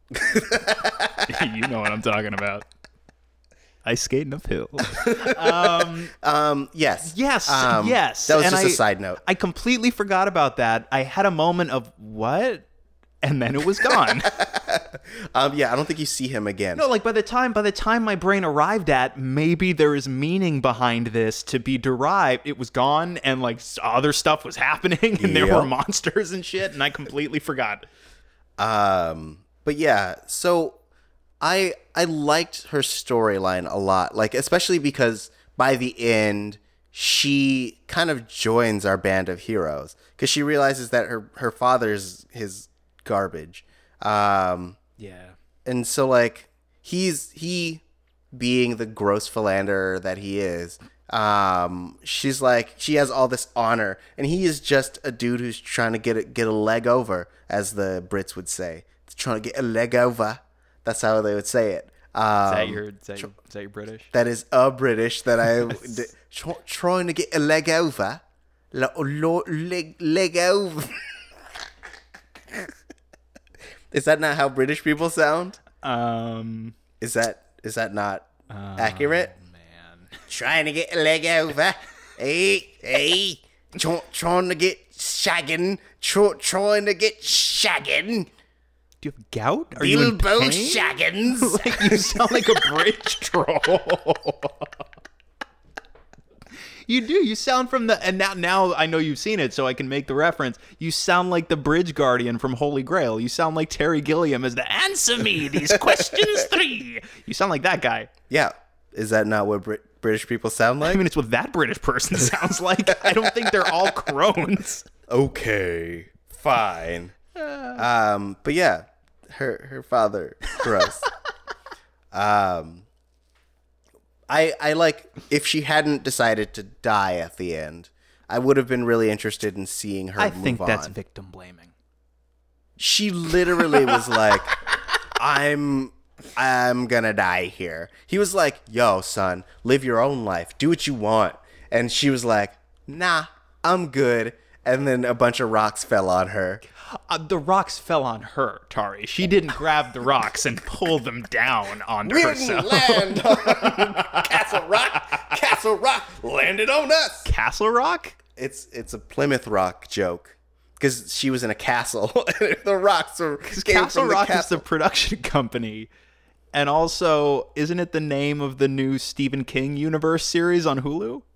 you know what I'm talking about. Ice skating uphill. Um, yes. Yes, Um, yes. That was and just a a side note. I completely forgot about that. I had a moment of what? And then it was gone. Um, yeah, I don't think you see him again. no, like by the time by the time my brain arrived at maybe there is meaning behind this to be derived, it was gone and like other stuff was happening and there were monsters and shit and I completely forgot. Um, but yeah, so I I liked her storyline a lot, like especially because by the end she kind of joins our band of heroes because she realizes that her her father's his garbage. Um, Yeah. and so like he's he being the gross philanderer that he is um she's like she has all this honor and he is just a dude who's trying to get a, get a leg over as the brits would say trying to get a leg over that's how they would say it um, Is that your is that, is that your British? that is a british that i d- tr- trying to get a leg over leg, leg over is that not how british people sound Um Is that is that not accurate? man. Trying to get a leg over. hey, hey. Try, trying to get shagging. Try, trying to get shagging. Do you have gout? Are you in Bilbo pain? Shaggins. like you sound like a bridge troll. you do. You sound from the and now now I know you've seen it, so I can make the reference. You sound like the bridge guardian from Holy Grail. You sound like Terry Gilliam as the answer me these questions three. You sound like that guy. yeah. Is that not what Brit- British people sound like? I mean, it's what that British person sounds like. I don't think they're all crones. okay. Fine. Um, but yeah, her her father gross. um I I like if she hadn't decided to die at the end, I would have been really interested in seeing her I move think that's on. victim blaming. she literally was like i'm i'm gonna die here. He was like yo son live your own life. Do what you want. And she was like nah i'm good. And then a bunch of rocks fell on her Uh, the rocks fell on her, Tari. She didn't grab the rocks and pull them down onto we herself. didn't land on castle rock castle rock landed on us Castle Rock? it's it's a plymouth rock joke because she was in a castle the rocks were came Castle from the Rock is castle. the production company. And also, isn't it the name of the new Stephen King universe series on Hulu?